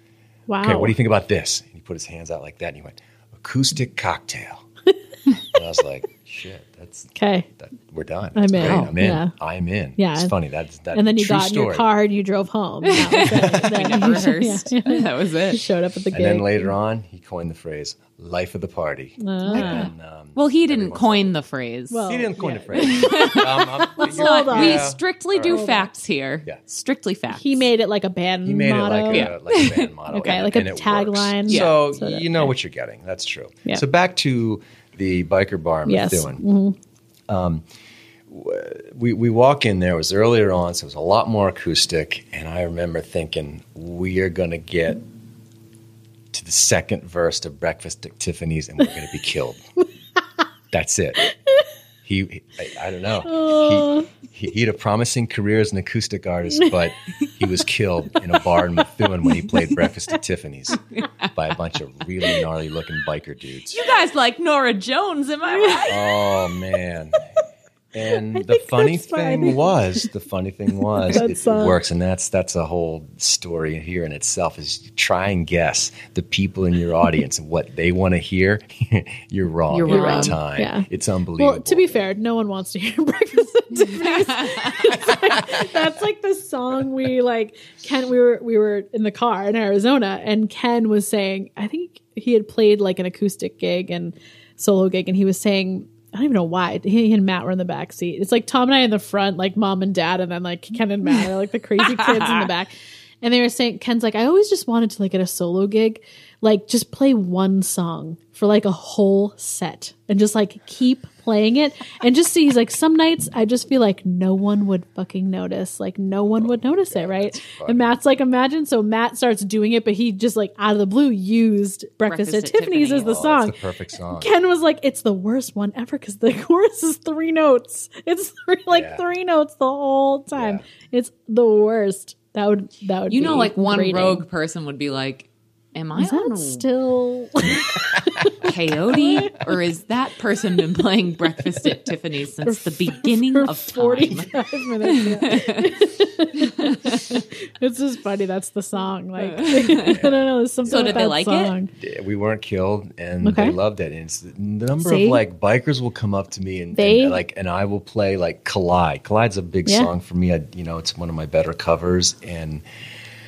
Wow. okay, what do you think about this? And he put his hands out like that and he went, acoustic cocktail. and I was like, shit, that's, Okay. that, we're done. I'm It's in. great. I'm in. Yeah. I'm in. Yeah. It's funny. That's that and then you true got in your story. car and you drove home. That was it. Then you- Rehearsed. yeah, yeah. That was You it. showed up at the And then gig. later on, he coined the phrase life of the party. Ah. And, um, Well, he didn't coin the phrase. Well, he didn't coin the phrase. um, I'm- you know, not- yeah. we strictly do facts here. Yeah. Strictly facts. He made it like a band He made motto. it like a, like a band model. Okay, like a it works. tagline. Yeah. So, So that- you know what you're getting. That's true. Yeah. So back to the biker bar in Yes. Mm-hmm. Methuen. Um, w- we, we walk in there. It was earlier on, so it was a lot more acoustic. And I remember thinking, we are going to get to the second verse of Breakfast at Tiffany's and we're going to be killed. That's it. He, he- I, I don't Oh. know. He, he, he had a promising career as an acoustic artist, but he was killed in a bar in Methuen when he played Breakfast at Tiffany's by a bunch of really gnarly looking biker dudes. You guys like Nora Jones, am I right? Oh man. And the funny that's fine. thing was, the funny thing was, it That's, uh, works, and that's that's a whole story here in itself. Is you try and guess the people in your audience and what they want to hear. you're wrong You're every wrong. time. Yeah. It's unbelievable. Well, to be fair, no one wants to hear breakfast at Tiffany's. That's like the song we like. Ken, we were we were in the car in Arizona, and Ken was saying, I think he had played like an acoustic gig and solo gig, and he was saying. I don't even know why. He and Matt were in the back seat. It's like Tom and I in the front, like mom and dad, and then like Ken and Matt are like the crazy kids in the back. And they were saying, Ken's like, I always just wanted to like get a solo gig, like just play one song for like a whole set and just like keep playing it and just see. He's like, some nights I just feel like no one would fucking notice, like no one would notice it, right? And Matt's like, imagine. So Matt starts doing it, but he just like out of the blue used Breakfast, at, Tiffany's as the Oh, song. It's the perfect song. Ken was like, "It's the worst one ever because the chorus is three notes. It's three, like Yeah. three notes the whole time. It's the worst." That would that would You know, be like one grating. rogue person would be like, Am I Is that on still Coyote? or is that person been playing Breakfast at Tiffany's since the beginning for of forty time? five minutes? yeah. it's just funny. That's the song. Like I don't know. There's something So about did they that like it? song. we weren't killed, and Okay. they loved it. And it's the number See? of like bikers will come up to me and, They- and, like, and I will play like Collide. Collide's a big Yeah. song for me. I, you know, it's one of my better covers, and